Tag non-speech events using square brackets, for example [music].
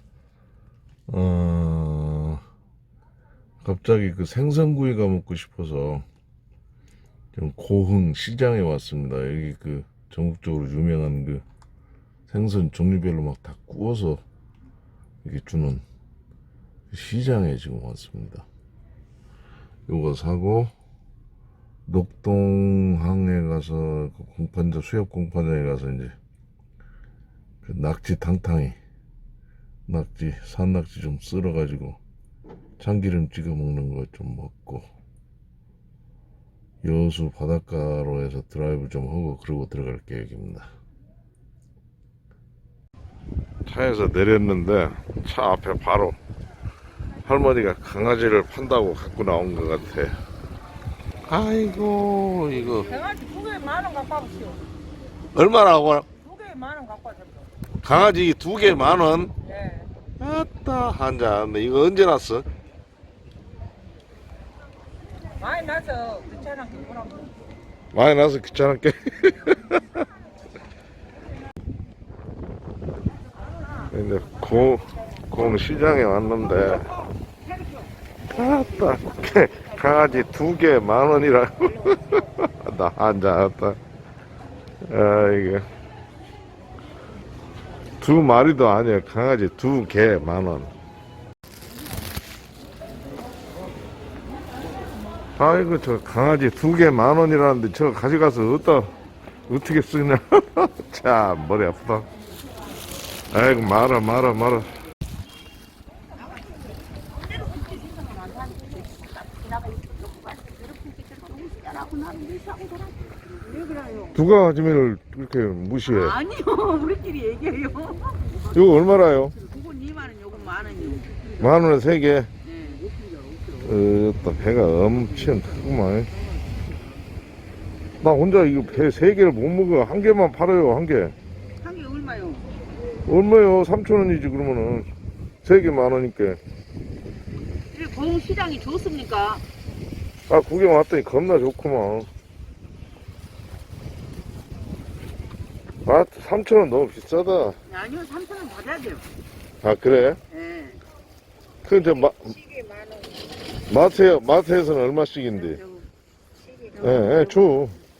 어, 갑자기 그 생선구이가 먹고 싶어서 좀 고흥 시장에 왔습니다. 여기 그 전국적으로 유명한 그 생선 종류별로 막 다 구워서 이렇게 주는 그 시장에 지금 왔습니다. 요거 사고 녹동항에 가서 그 공판장 수협 공판장에 가서 이제 그 낙지 탕탕이 낙지 산낙지 좀 썰어 가지고 참기름 찍어 먹는 거 좀 먹고 여수 바닷가로 해서 드라이브 좀 하고 그러고 들어갈 계획입니다. 차에서 내렸는데 차 앞에 바로 할머니가 강아지를 판다고 갖고 나온 것 같아. 아이고 이거 강아지 두 개에 만원 갖고 와보시오. 얼마라고 두 개에 만원 갖고 와서. 강아지 두 개 만 원? 예. 아따 한잔 이거 언제 났어? 많이 나서 귀찮게 뭐라고. 많이 나서 귀찮을게 [laughs] 이제 고, 공 시장에 왔는데 아따 강아지 두 개 만 원이라고 [laughs] 나 한잔 아따 아 이게 두 마리도 아니야. 강아지 두 개 만 원. 아이고 저 강아지 두 개 만 원이라는데 저거 가져가서 어디다 어떻게 쓰냐? [laughs] 참 머리 아프다. 아이고 말아 말아 말아 누가 아줌마를 그렇게 무시해 아니요, 우리끼리 얘기해요. 이거 얼마라요? 그건 2만 원, 요건 만 원이요. 만 원에 세 개. 네. 어따 배가 엄청 크구만. 나 혼자 이거 배 세 개를 못 먹어. 한 개만 팔아요, 한 개. 한 개 얼마요? 얼마요? 3천 원이지, 그러면은. 세 개 만 원이니까. 이 고흥 시장이 좋습니까? 아, 구경 왔더니 겁나 좋구만. 아, 3천 원 너무 비싸다. 아니요, 3천 원 받아야 돼요. 아, 그래? 예. 근데 마, 시계 만원. 마트에, 마트에서는 얼마씩인데? 저, 예, 예, 줘.